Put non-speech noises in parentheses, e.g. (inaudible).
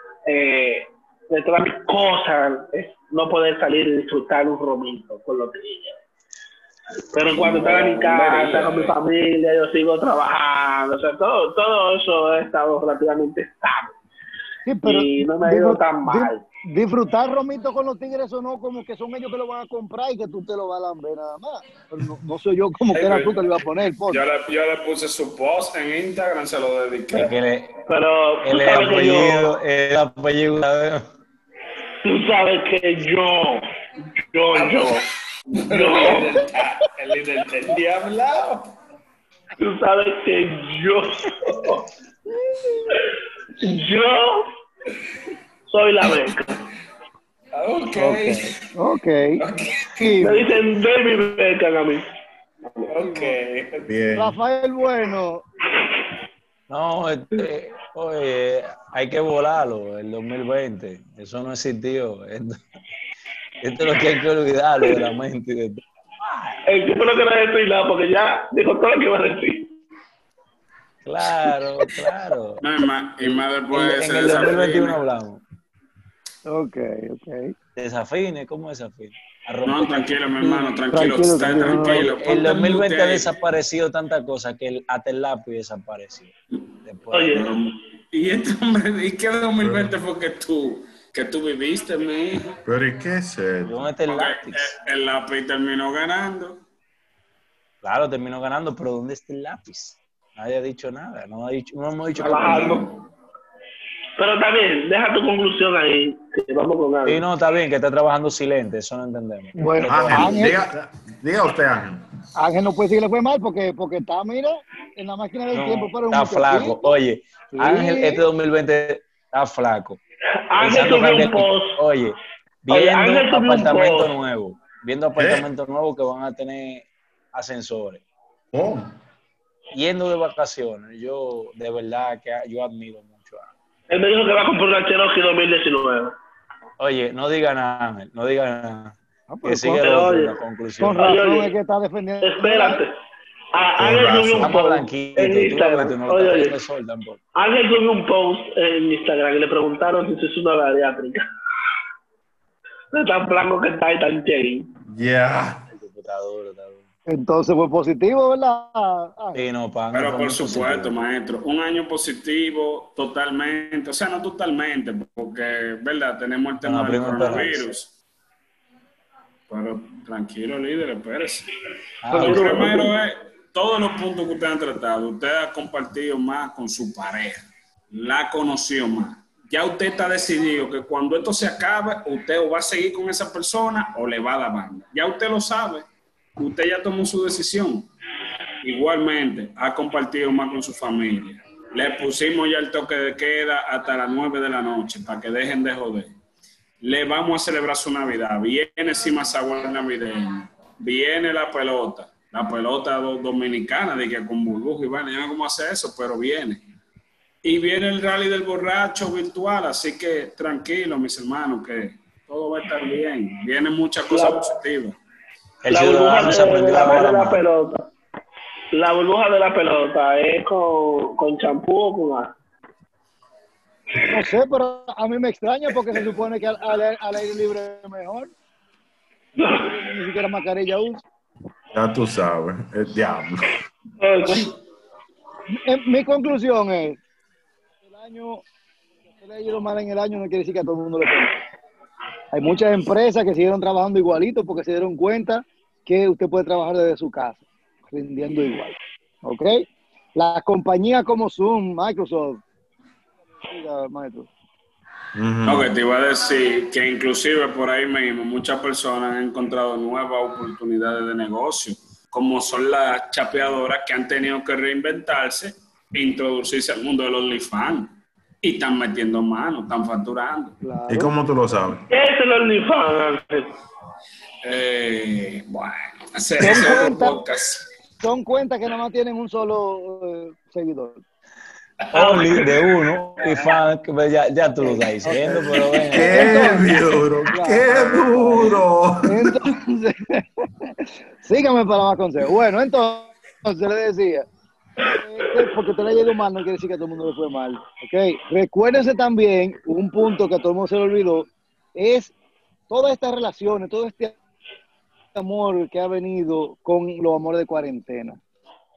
eh, de todas mis cosas es no poder salir y disfrutar un romito con los niños. Pero en cuanto estaba en mi casa, con mi familia, yo sigo trabajando. O sea, todo, todo eso he estado relativamente estable. Sí, pero Y no me ha ido tan mal. di- disfrutar romito con los tigres o no, como que son ellos que lo van a comprar y que tú te lo vas a lamber nada más. Pero no, no soy yo como Sí, que era pero- tú que lo iba a poner. pues. por. Yo le, yo le puse su post en Instagram, se lo Es dediqué. que le- Pero tú el sabes que yo, apellido, el apellido, ¿sabes? tú sabes que yo, yo, yo, (laughs) yo, El líder del diablo. tú sabes que yo, yo soy la beca. Ok. Ok. Sí, Me dicen David Beckham a mí. Ok. Bien. Rafael Bueno, No, este, oye, hay que volarlo, el 2020. Eso no existió. Esto, esto es lo que hay que olvidarlo de la mente. y de todo. El tipo no quiere decir nada porque ya dijo todo lo que iba a decir. Claro, claro. No, y más, y más después de En, ese en el desafío. 2021 ¿no? hablamos. ok, ok. Desafine, ¿cómo desafine? A romper. No, tranquilo, mi hermano, tranquilo, Tranquilo, está tranquilo, no, no, tranquilo. El- Ponte el 2020 ha mute ahí. desaparecido tanta cosa que el, hasta el lápiz desapareció. Después, Oye, Y este hombre, ¿y qué 2020 fue que tú, que tú viviste, mi hijo? Pero ¿y qué es esto? ¿dónde está el Porque este lápiz? eh. el- el lápiz terminó ganando. Claro, terminó ganando, pero ¿dónde está el lápiz? Nadie ha dicho nada, no, ha dicho, no hemos dicho trabajando. Pero también, deja tu conclusión ahí, que vamos con Y algo. no, está bien que está trabajando silente, eso no entendemos. Este, Bueno, ah, Ángel, Ángel, diga, diga usted, Ángel. Ángel no puede decir que le fue mal porque, porque está, mira, en la máquina del No, tiempo, pero es un está flaco. muchachito. Oye, Sí. Ángel, este 2020 está flaco. Ángel Pensando subió que- un post. Oye, Oye, viendo Ángel subió un apartamentos post. ¿Eh? nuevos, viendo apartamentos nuevos que van a tener ascensores. Oh, Yendo de vacaciones, yo de verdad que yo admiro mucho a Él me dijo que va a comprar una Cherokee 2019. Oye, no diga nada, Ángel, no diga nada. Ah, Que pues, sigue con- lo otro, oye, la Con conclusión. oye, razón oye. es que está defendiendo. Espérate. A- Ángel razón. subió un Estamos post blanquitos, en tú lo ves, tú Instagram. no Oye, lo oye. estás sol tampoco. Ángel subió un post en Instagram y le preguntaron si se hizo una bariátrica. (laughs) De tan blanco que está y tan chévere. ya. El computador, está duro. Entonces fue positivo, ¿verdad? Ah, Ángel? Sí, no, para Pero por supuesto, maestro, un año positivo totalmente, o sea, no totalmente, porque, ¿verdad? Tenemos el No, tema del primero está coronavirus. Pero tranquilo, líder, espérese. Ah, Lo Pero- primero es, todos los puntos que usted han tratado, usted ha compartido más con su pareja, la conoció más. Ya usted está decidido que cuando esto se acabe, usted o va a seguir con esa persona o le va a dar banda. Ya usted lo sabe, usted ya tomó su decisión. Igualmente, ha compartido más con su familia. Le pusimos ya el toque de queda hasta las 9 de la noche para que dejen de joder. Le vamos a celebrar su Navidad. Viene Cima Sabor Navideño. Viene la pelota. La pelota do- dominicana, de que con burbuja y van, yo no sé cómo hace eso, pero viene. Y viene el rally del borracho virtual, así que tranquilo, mis hermanos, que todo va a estar bien. Vienen muchas cosas Claro. positivas. El la burbuja ciudadano se de, de aprendió la, la de bola la más. pelota. La burbuja de la pelota es con con champú o con agua. No sé, pero a mí me extraña porque se supone que al, al- al aire libre es mejor. Ni siquiera mascarilla uso. Ya tú sabes, el diablo. Eh, mi conclusión es: el año, que usted le ha ido mal en el año no quiere decir que a todo el mundo le pega. Hay muchas empresas que siguieron trabajando igualito porque se dieron cuenta que usted puede trabajar desde su casa, rindiendo igual. ¿Ok? Las compañías como Zoom, Microsoft, diga, maestro. Ujú. No, que te iba a decir que inclusive por ahí mismo muchas personas han encontrado nuevas oportunidades de negocio, como son las chapeadoras que han tenido que reinventarse e introducirse al mundo de los OnlyFans. Y están metiendo manos, están facturando. Claro. ¿Y cómo tú lo sabes? ¿Qué es el OnlyFans? Ángel? Eh, bueno, ese Ten ese es otro cuenta. podcast. son cuentas que nada más tienen un solo eh, seguidor. Only de uno y fan, pues ya, ya tú lo estás diciendo, pero Eh, venga. ¡Qué (laughs) duro! ¡Qué duro! Entonces, (laughs) sígame para más consejos. Bueno, entonces le decía, eh, que porque te le haya ido mal no quiere decir que a todo el mundo le fue mal. ¿ok? Recuérdense también un punto que a todo el mundo se le olvidó, es todas estas relaciones, todo este amor que ha venido con los amores de cuarentena.